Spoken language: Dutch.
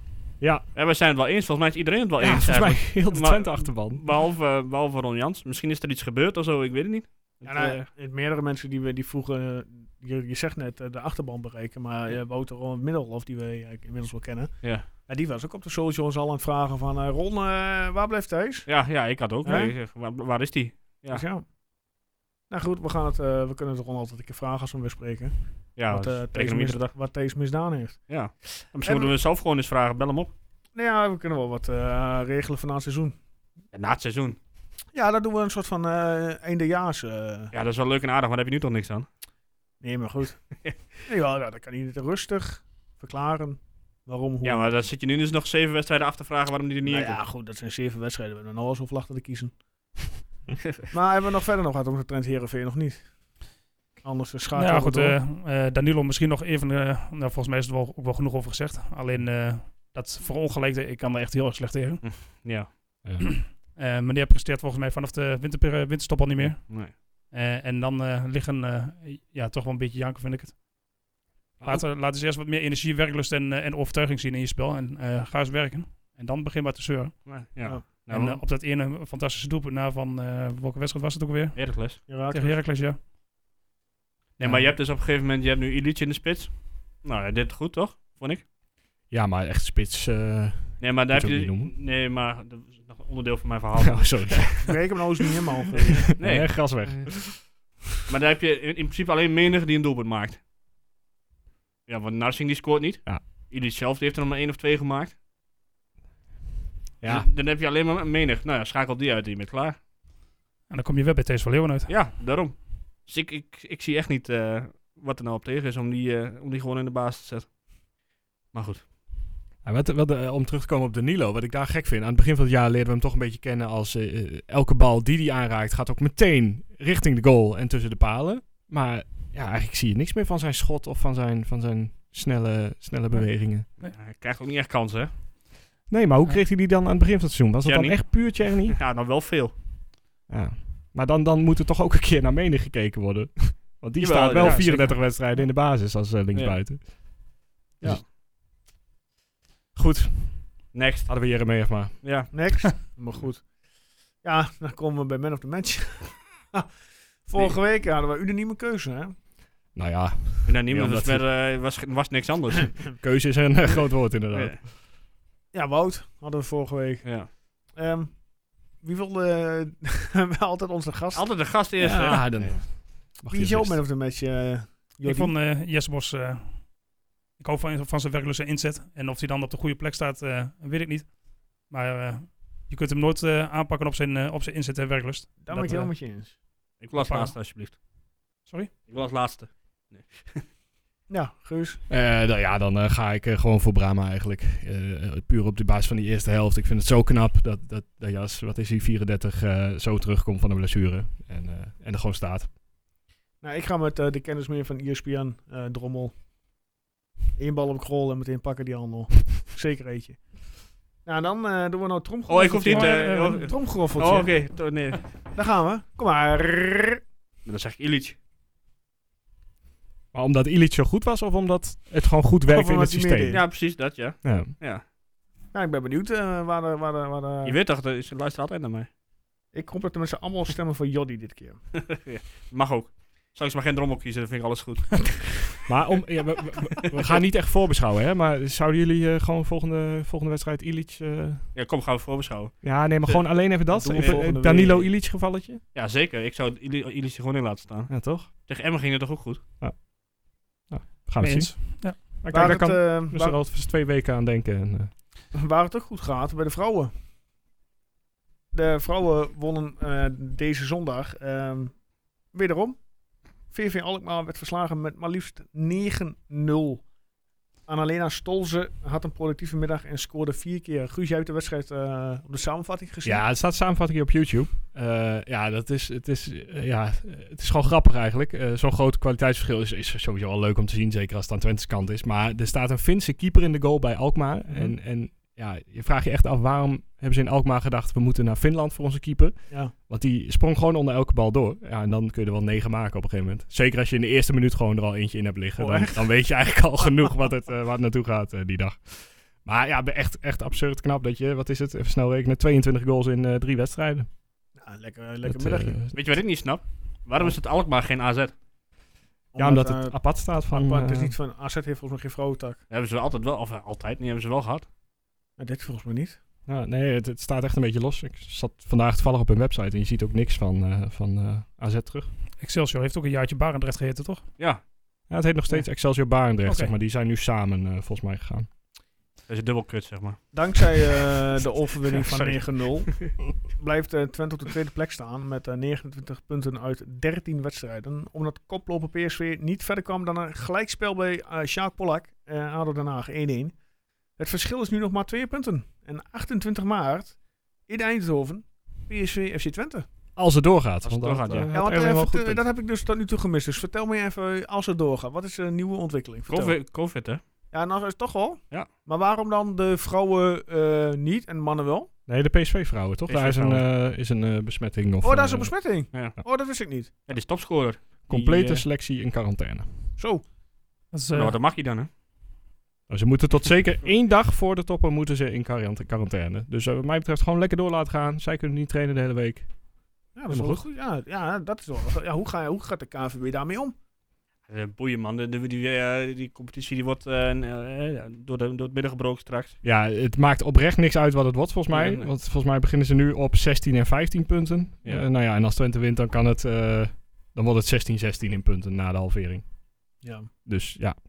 Ja, we zijn het wel eens. Volgens mij is iedereen het wel ja, eens. volgens mij eigenlijk. heel de Maar- Twente achterban. Behalve, eh, behalve Ron Jans. Misschien is er iets gebeurd of zo, ik weet het niet. Ja, Het, nou, eh, eh, meerdere mensen die, we- die vroegen, eh, je, je zegt net eh, de achterban bereiken, maar eh, Wouter Ron Middelhof, die we eh, inmiddels wel kennen, ja. ja, die was ook op de socials al aan het vragen van, eh, Ron, eh, waar blijft Thijs? Ja, ja, ik had ook. Hè? nee, zeg, waar, waar is die? Ja. Dus ja. Nou goed, we, gaan het, eh, we kunnen het Ron altijd een keer vragen als we hem weer spreken. Ja, wat, dat eh, spreken Thees hem mis- iedere dag. wat Thees misdaan heeft. Ja. En Misschien moeten we zelf gewoon eens vragen. Bel hem op. Nou ja, we kunnen wel wat eh, regelen van na het seizoen. Ja, na het seizoen. Ja, dat doen we een soort van eh eindejaars. eh, Ja, dat is wel leuk en aardig, maar daar heb je nu toch niks aan. Nee, maar goed. nee, wel, nou, dan kan hij het rustig verklaren waarom, hoe. Ja, maar dan zit je nu dus nog zeven wedstrijden af te vragen waarom die er niet Nou in ja, komt. goed, dat zijn zeven wedstrijden. We hebben nog eens hoeveel achter te kiezen. maar hebben we nog verder nog wat over de trend Heerenveen nog niet? Anders eh, schakelen ja, we goed. door. eh, eh, Danilo misschien nog even. eh, nou, volgens mij is er wel, ook wel genoeg over gezegd. Alleen eh, dat verongelijkte, ik kan er echt heel erg slecht tegen. Ja. Eh meneer presteert volgens mij vanaf de winter, eh, winterstop al niet meer. Nee. Eh, en dan eh, liggen, eh, ja, toch wel een beetje janken, vind ik het. Laat, eh, laat eens eerst wat meer energie, werklust en, eh, en overtuiging zien in je spel. En eh, ga eens werken. En dan begin maar te zeuren. Nee, Ja. Ja. Nou, en eh, op dat ene fantastische doelpunt na van, eh, welke wedstrijd was het ook weer? erg les. Je raakt- Tegen Heracles, ja. Nee, maar je hebt dus op een gegeven moment, je hebt nu Illich in de spits. Nou, hij deed het goed, toch? Vond ik. Ja, maar echt spits. eh, Nee, maar daar Moet heb je... je ook niet Nee, maar dat is nog een onderdeel van mijn verhaal. oh, sorry. Breek hem nou eens niet helemaal. Nee. Nee, gras weg. Maar daar heb je in, in principe alleen menige die een doelpunt maakt. Ja, want Narsing die scoort niet. Ja. Illich zelf die heeft er nog maar één of twee gemaakt. Ja, Dus dan heb je alleen maar menig. Nou ja, schakel die uit en je bent klaar. En dan kom je weer bij Thees van Leeuwen uit. Ja, daarom. Dus ik, ik, ik zie echt niet eh, wat er nou op tegen is om die, eh, om die gewoon in de baas te zetten. Maar goed. Ja, wat, wat, eh, om terug te komen op Danilo, wat ik daar gek vind. Aan het begin van het jaar leerden we hem toch een beetje kennen als eh, eh, elke bal die hij aanraakt gaat ook meteen richting de goal en tussen de palen. Maar ja, eigenlijk zie je niks meer van zijn schot of van zijn, van zijn snelle, snelle bewegingen. Hij krijgt ook niet echt kansen, hè? Nee, maar hoe Ja. kreeg hij die dan aan het begin van het seizoen? Was dat dan Tjerni. echt puur Tjerni? Ja, nou wel veel. Ja. Maar dan, dan moet er toch ook een keer naar menig gekeken worden. Want die Jawel, staat wel ja, 34 wedstrijden in de basis als eh, linksbuiten. Ja. Dus- Goed, Next. hadden we Jeremy even maar. Ja. Niks. maar goed. Ja, dan komen we bij Man of the Match. Vorige week hadden we unanieme keuze, hè? Nou ja, Nou, niemand Ja, was, omdat- verder, eh, was, was niks anders. keuze is een eh, groot woord inderdaad. ja. Ja, Wout hadden we vorige week. Ja. Ehm, wie wilde... we altijd onze gast. Altijd de gast eerst. hè? Ja, dan mag wie je is jouw het Man best. of the Match, eh, Jordi? Ik vond eh Jesse Bos... eh, ik hoop van, van zijn werklust en inzet. En of hij dan op de goede plek staat, eh, weet ik niet. Maar eh, je kunt hem nooit eh, aanpakken op zijn, eh, op zijn inzet en werklust. Daar ben ik dat, heel eh, met je eens. Ik was Paar. laatste, alsjeblieft. Sorry? Ik was laatste. Ja, Guus. Eh, dan, ja, dan eh, ga ik eh, gewoon voor Brama eigenlijk. Eh, puur op de basis van die eerste helft. Ik vind het zo knap dat, dat, dat Jas, wat is hij, 34, eh, zo terugkomt van de blessure. En, eh, en er gewoon staat. Nou, ik ga met eh, de kennis meer van ESPN, eh, Drommel. Eén bal op krol en meteen pakken die handel. Zeker eentje. Nou, dan eh, doen we nou tromgeroffel. Oh, ik hoef niet... Oh, eh, eh, oh, Tromgeroffeltje. oh, oké. to- Nee. Daar gaan we. Kom maar. Dan zeg ik Illich. Maar omdat Illich zo goed was of omdat het gewoon goed werkt in omdat het hij systeem? midden Ja, precies dat, ja. Ja. ja. Nou, ik ben benieuwd eh, waar de... Waar de, waar de- Je weet toch, dat is- ze luisteren altijd naar mij. Ik hoop dat de mensen allemaal stemmen voor Joddy dit keer. Mag ook. Straks maar geen drommel kiezen, dan vind ik alles goed. Maar om, ja, we, we- we gaan niet echt voorbeschouwen, hè? Maar zouden jullie eh, gewoon volgende, volgende wedstrijd Illich... eh, Ja, kom, gaan we voorbeschouwen. ja, nee, maar Eh, gewoon alleen even dat. doen we Even, eh, volgende Danilo week. Illich gevalletje. Ja, zeker. Ik zou Ili- Illich er gewoon in laten staan. Ja, toch? Tegen Emmen ging het toch ook goed? Gaan we Mee het eens. zien. Maar Waar kijk, daar het, kan eh, dus waar- er alvast twee weken aan denken. En, eh, waar het ook goed gaat bij de vrouwen. De vrouwen wonnen eh, deze zondag ehm, wederom. VV Alkmaar werd verslagen met maar liefst 9-0. Annalena Stolze had een productieve middag en scoorde vier keer. Guus, jij hebt de wedstrijd eh, op de samenvatting gezien. Ja, het staat samenvatting op YouTube. Eh, ja, dat is, het is, eh, ja, eh, het is gewoon grappig eigenlijk. Eh, Zo'n groot kwaliteitsverschil is, is sowieso al leuk om te zien, zeker als het aan Twente's kant is. Maar er staat een Finse keeper in de goal bij Alkmaar. Mhm. En, en ja, je vraagt je echt af, waarom hebben ze in Alkmaar gedacht, we moeten naar Finland voor onze keeper? Ja. Want die sprong gewoon onder elke bal door. Ja, en dan kun je er wel negen maken op een gegeven moment. Zeker als je in de eerste minuut gewoon er al eentje in hebt liggen. Oh, dan, dan weet je eigenlijk al genoeg wat het, eh, waar het naartoe gaat eh, die dag. Maar ja, echt, echt absurd knap dat je, wat is het, even snel rekenen, 22 goals in eh, drie wedstrijden. Nou, lekker, lekker Dat, middagje. eh, Weet je wat ik niet snap? Waarom is het Alkmaar geen AZ? Daar ja, omdat het eh, apart staat van... maar het is eh, niet van AZ heeft volgens mij geen vrouwentak. hebben ze altijd wel, of eh, altijd, niet hebben ze wel gehad. Nou, dit volgens mij niet. ja, nee, het, het staat echt een beetje los. Ik zat vandaag toevallig op een website en je ziet ook niks van, eh, van eh, AZ terug. Excelsior heeft ook een jaartje Barendrecht geheten, toch? Ja, Ja, het heet nog steeds Excelsior Barendrecht, Oké. zeg maar. Die zijn nu samen eh, volgens mij gegaan. dat is dubbel kut, zeg maar. Dankzij eh, de overwinning Ja, sorry. van 9-0 blijft eh, Twente op de tweede plek staan met eh, 29 punten uit 13 wedstrijden. Omdat koploper PSV niet verder kwam dan een gelijkspel bij eh Sjaak Polak, eh ADO Den Haag 1-1. Het verschil is nu nog maar 2 punten. En 28 maart in Eindhoven, PSV FC Twente. Als het doorgaat. Als want het doorgaat, dat, ja. eh, Ja, had want, Erwin eh, wel een vert- goed punt. dat heb ik dus tot nu toe gemist. Dus vertel me even, als het doorgaat, wat is eh, de nieuwe ontwikkeling? Vertel. COVID, COVID hè? Ja, nou is het toch wel. Ja. Maar waarom dan de vrouwen eh, niet en mannen wel? Nee, de PSV-vrouwen, toch? Daar is een, eh, is een eh, besmetting. Of, Oh, daar is een eh, besmetting. Ja. Oh, dat wist ik niet. Ja, die is topscorer. Complete Die, eh, selectie in quarantaine. Zo. Dat is, eh, Nou, dat mag je dan, hè? Nou, ze moeten tot zeker één dag voor de toppen moeten ze in quarant- quarantaine. Dus eh, wat mij betreft gewoon lekker door laten gaan. Zij kunnen niet trainen de hele week. Ja, dat is Helemaal wel goed. Ja, ja, dat is wel. Ja, hoe, ga, hoe gaat de KNVB daarmee om? Eh, boeien, man. De, de- die, eh, die competitie die wordt eh, een, eh, door, de, door het midden gebroken straks. Ja, het maakt oprecht niks uit wat het wordt volgens mij. Nee, nee. Want volgens mij beginnen ze nu op 16 en 15 punten. Ja. Eh, nou ja, en als Twente wint, dan kan het... eh, dan wordt het 16-16 in punten na de halvering. Ja. Dus ja,